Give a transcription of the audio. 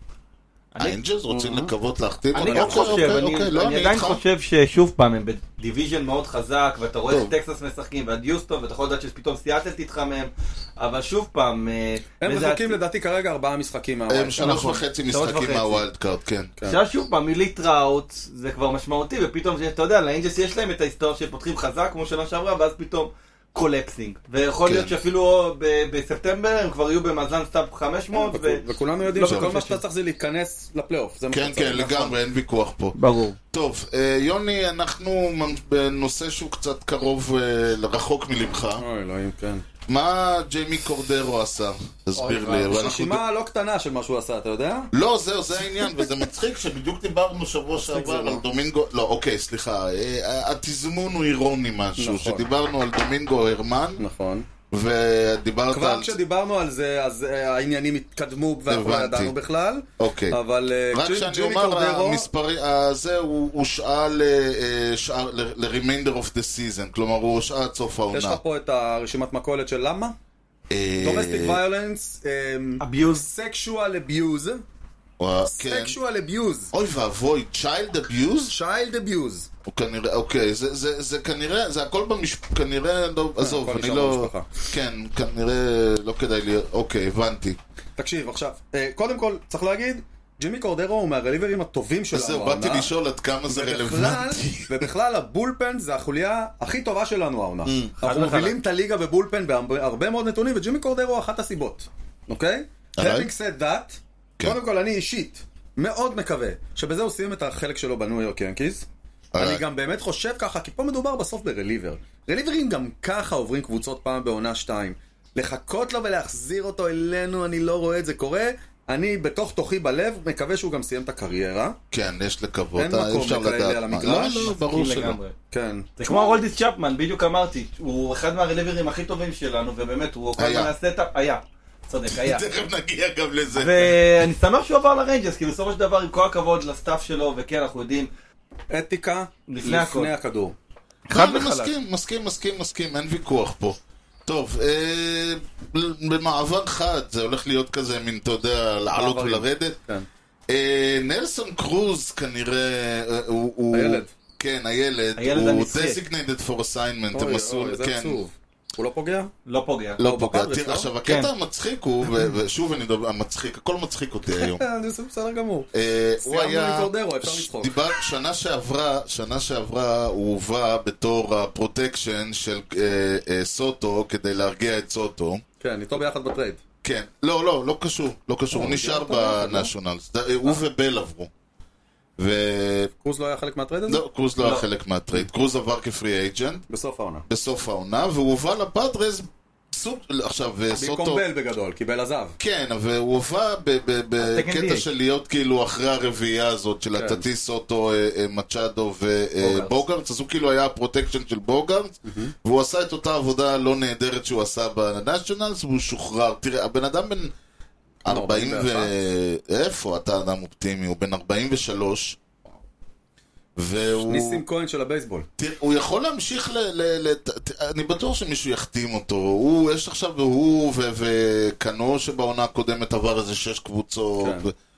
האנג'לס רוצים לקוות להחתים אני אותו? גם אוקיי, חושב, אוקיי, אני- אוקיי, לא, אני עדיין איתך. חושב ששוב פעם, הם בדיוויז'ן מאוד חזק, ואתה רואה טוב. את טקסס משחקים, ועד יוסטון, ואתה יכול לדעת שפתאום סיאטל תתחמם, אבל שוב פעם... אה, הם וזה מחכים הצ- לדעתי כרגע ארבעה משחקים הם מהווייט. אה, שלוש נכון. וחצי שלוש משחקים וחצי. מהווילד קארד, כן. עכשיו שוב פעם, מילי טראוט זה כבר משמעותי, ופתאום, זה- אתה יודע, לאנג'לס יש להם את ההיסטוריה שפותחים חזק כמו שנה שעברה, ואז פתאום קולפסינג. ויכול כן. להיות שאפילו ב- בספטמבר הם כבר יהיו במאזן סתם 500, ו... וכולנו יודעים לא שכל בטוח מה שיש שאתה צריך זה להיכנס לפלייאוף. זה מה כן, שאתה כן, נכון. צריך. נכון? לגמרי, אין ויכוח פה. ברור. טוב, אה, יוני, אנחנו ממ- בנושא שהוא קצת קרוב, אה, רחוק מלבך. אוי, אלוהים, כן. מה ג'יימי קורדרו עשה? תסביר לי. אבל אנחנו רשימה לא קטנה של מה שהוא עשה, אתה יודע? לא, זהו, זה העניין, וזה מצחיק שבדיוק דיברנו שבוע שעבר זה לא. על דומינגו... לא, אוקיי, סליחה. אה, התזמון הוא אירוני משהו, נכון. שדיברנו על דומינגו הרמן, נכון. ודיברת כבר על... כשדיברנו על זה, אז אה, העניינים התקדמו ואנחנו לא הבנתי. ידענו בכלל. אוקיי. אבל אה, רק ג'י- שאני ג'ימי אומר, קורדרו- המספר... אה, זה, הוא הושעה ל- אה, שאר- ל- ל-remainder of the season, כלומר, הוא הושעה עד סוף יש העונה. לך פה את הרשימת מכולת של למה? אמ, אה, דומסטיק ויולנס, אביוז. סקשואל אביוז, אה, כן. סקשואל אביוז, אוי ואבוי, child abuse? צ'יילד אביוז. הוא כנראה, אוקיי, זה, זה, זה כנראה, זה הכל במשפחה, כנראה, לא, עזוב, כן, הכל אני נשאר לא, במשפחה. כן, כנראה לא כדאי לי, אוקיי, הבנתי. תקשיב, עכשיו, אה, קודם כל, צריך להגיד, ג'ימי קורדרו הוא מהרליברים הטובים שלנו. אז זהו, באתי העונה. לשאול עד כמה זה ובכלל, רלוונטי. ובכלל הבולפן זה החוליה הכי טובה שלנו העונה. חד אנחנו וחלק. מובילים את הליגה בבולפן בהרבה הרבה מאוד נתונים, וג'ימי קורדרו הוא אחת הסיבות, אוקיי? עליי? Having said that, כן. קודם כל אני אישית מאוד מקווה שבזה הוא סיים את החלק שלו בניו יורק ינקיז. עליי. אני גם באמת חושב ככה, כי פה מדובר בסוף ברליבר. רליברים גם ככה עוברים קבוצות פעם בעונה שתיים. לחכות לו ולהחזיר אותו אלינו, אני לא רואה את זה קורה. אני בתוך תוכי בלב מקווה שהוא גם סיים את הקריירה. כן, יש לקוות, אין אה, מקום אי אפשר לכאלה לדעת. על מה. המגרש. לא, לא, ברור מסכים שלא. לגמרי. כן. זה כמו הרולדיס צ'פמן, בדיוק אמרתי, הוא אחד מהרליברים הכי טובים שלנו, ובאמת, הוא כל היה. הזמן הסטאפ, היה, צודק, היה. תכף נגיע גם לזה. ואני שמח שהוא עבר לריינג'רס, כי בסופו של דבר, עם כל הכבוד לסטאפ שלו, וכן, אנחנו יודעים, אתיקה לפני לפני, הכל. הכדור. לא, חד אני וחלק. מסכים, מסכים, מסכים, מסכים, אין ויכוח פה. טוב, אה, במעבר חד, זה הולך להיות כזה מין, אתה יודע, לעלות מעברים. ולרדת. כן. אה, נלסון קרוז כנראה, אה, הוא... הוא- הילד. כן, הילד. הילד הוא הנצחי. designated for assignment, אוי, הם עשו, אוי, זה כן. עצוב. הוא לא פוגע? לא פוגע. לא הוא פוגע. בפרדס, תראה, לא? עכשיו, כן. הקטע המצחיק הוא, ו- ושוב אני מדבר, המצחיק, הכל מצחיק אותי היום. זה בסדר גמור. אה, הוא סיימנו עם היה... קורדרו, אפשר ש- לצחוק. דיבר, שנה שעברה, שנה שעברה הוא הובא בתור הפרוטקשן של אה, אה, סוטו כדי להרגיע את סוטו. כן, איתו ביחד בטרייד. כן. אה, לא, לא, לא קשור, לא קשור. הוא נשאר אותו ביחד, לא? בנשיונלס. הוא ובל עברו. ולא, קרוז לא היה חלק מהטרייד הזה? קרוז לא היה לא. חלק מהטרייד. קרוז עבר כפרי אייג'נט בסוף העונה. בסוף העונה, והוא הובא לפאדרס סוג... עכשיו, אה, סוטו... במקום בל בגדול, קיבל עזב. כן, אבל הוא הובא ב- ב- תגיד בקטע לי. של להיות כאילו אחרי הרביעייה הזאת של כן. הטטיס אוטו, אה, אה, מצ'אדו בוגרטס. ובוגרץ, אז הוא כאילו היה הפרוטקשן של בוגרץ, והוא עשה את אותה עבודה לא נהדרת שהוא עשה בנשיונלס, והוא שוחרר. תראה, הבן אדם בן 40 ו... איפה אתה אדם אופטימי? הוא בן 43. והוא... ניסים כהן של הבייסבול. תראה, הוא יכול להמשיך ל... ל, ל ת, אני בטוח שמישהו יחתים אותו. הוא, יש עכשיו, הוא ו- וקנו שבעונה הקודמת עבר איזה שש קבוצות. כן.